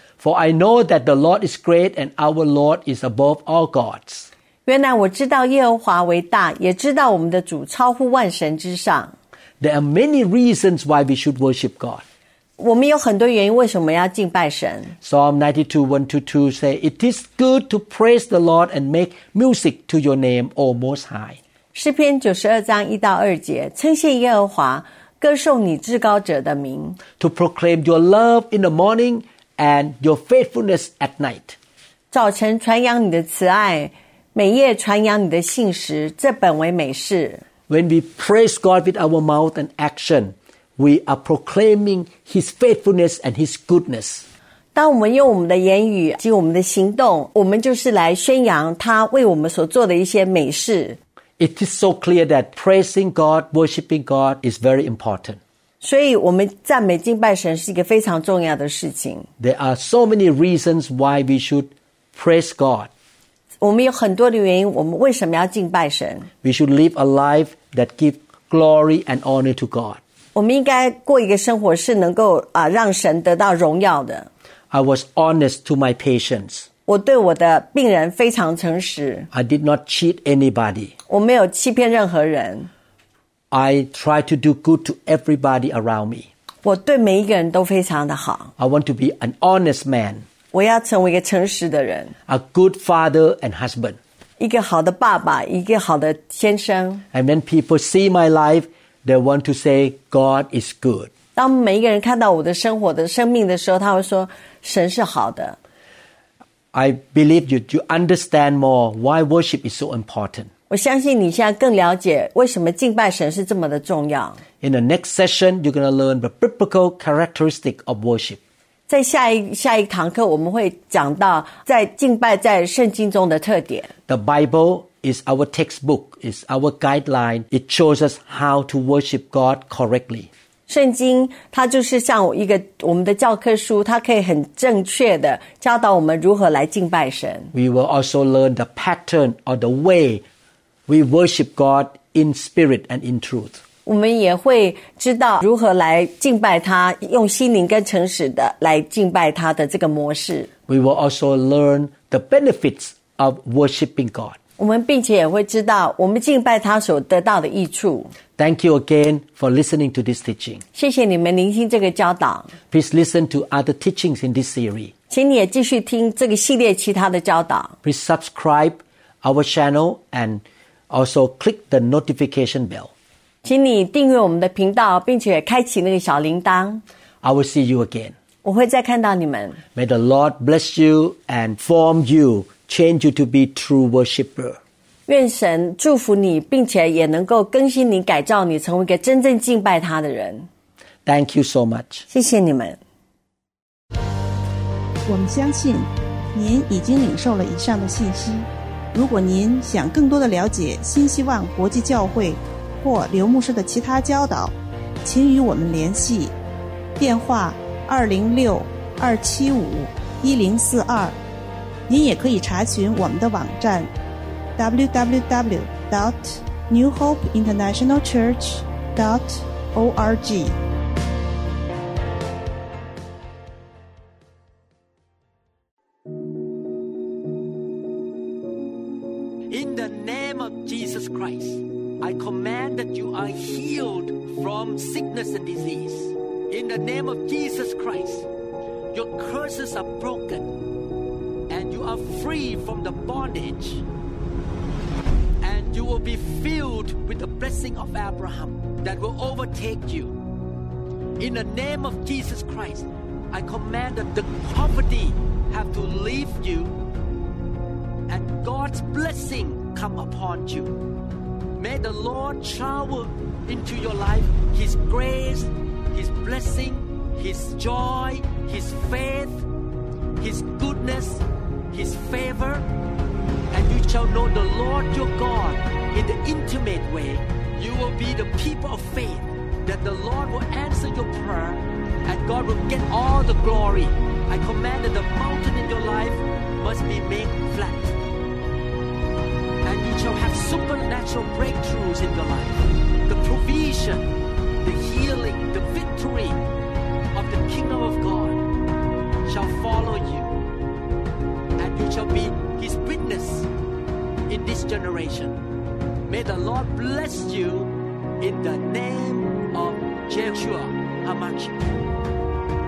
For I know that the Lord is great and our Lord is above all gods. 原来我知道耶和华为大，也知道我们的主超乎万神之上。 There are many reasons why we should worship God. 我们有很多原因为什么要敬拜神。 Psalm 92, 1 to 2 say, It is good to praise the Lord and make music to your name, O Most High. 诗篇九十二章一到二节，称谢耶和华，歌颂你至高者的名， To proclaim your love in the morning and your faithfulness at night. 早晨传扬你的慈爱，每夜传扬你的信实，这本为美事。 When we praise God with our mouth and action, we are proclaiming His faithfulness and His goodness. 当我们用我们的言语及我们的行动，我们就是来宣扬他为我们所做的一些美事。 It is so clear that praising God, worshiping God is very important. 所以，我们赞美敬拜神是一个非常重要的事情。 There are so many reasons why we should praise God. 我们有很多的原因，我们为什么要敬拜神？ We should live a life that gives glory and honor to God. 我们应该过一个生活是能够啊、让神得到荣耀的。 I was honest to my patients. 我对我的病人非常诚实， I did not cheat anybody. 我没有欺骗任何人， I try to do good to everybody around me. 我对每一个人都非常的好。 I want to be an honest man, 我要成为一个诚实的人， a good father and husband. 一个好的爸爸，一个好的先生。 And when people see my life, they want to say, God is good. 当每一个人看到我的生活的生命的时候，他会说：“神是好的。 I believe you, you understand more why worship is so important. ”我相信你现在更了解为什么敬拜神是这么的重要。 In the next session, you're going to learn the biblical characteristic of worship. 在下一下一堂课，我们会讲到在敬拜在圣经中的特点。 The Bible is our textbook, is our guideline. It shows us how to worship God correctly. 圣经它就是像一个我们的教科书，它可以很正确的教导我们如何来敬拜神。 We will also learn the pattern or the way we worship God in spirit and in truth. 我们也会知道如何来敬拜他，用心灵跟诚实的来敬拜他的这个模式。 We will also learn the benefits of worshiping God. 我们并且也会知道，我们敬拜他所得到的益处。 Thank you again for listening to this teaching. 谢谢你们聆听这个教导， Please listen to other teachings in this series. 请你也继续听这个系列其他的教导。 Please subscribe our channel and also click the notification bell. 请你订阅我们的频道，并且开启那个小铃铛， I will see you again. 我会再看到你们。 May the Lord bless you and form you, change you to be true worshipper. 愿神祝福你，并且也能够更新你、改造你，成为一个真正敬拜他的人。 Thank you so much. 谢谢你们。我们相信您已经领受了以上的信息。如果您想更多的了解新希望国际教会或刘牧师的其他教导，请与我们联系，电话二零六二七五一零四二。您也可以查询我们的网站 www. dot New Hope International Church. dot org。 In the name of Jesus Christ, I command that you are healed from sickness and disease. In the name of Jesus Christ, your curses are broken and you are free from the bondage and you will be filled with the blessing of Abraham that will overtake you. In the name of Jesus Christ, I command that the poverty have to leave you and God's blessing come upon you. May the Lord shower into your life His grace, His blessing, His joy, His faith, His goodness, His favor, and you shall know the Lord your God in the intimate way. You will be the people of faith that the Lord will answer your prayer and God will get all the glory. I command that the mountain in your life must be made flat and you shall have supernatural breakthroughs in your life. The provision, the healing, the victory of the kingdom of God shall follow you, and you shall be his witness in this generation. May the Lord bless you in the name of Joshua Hamachi.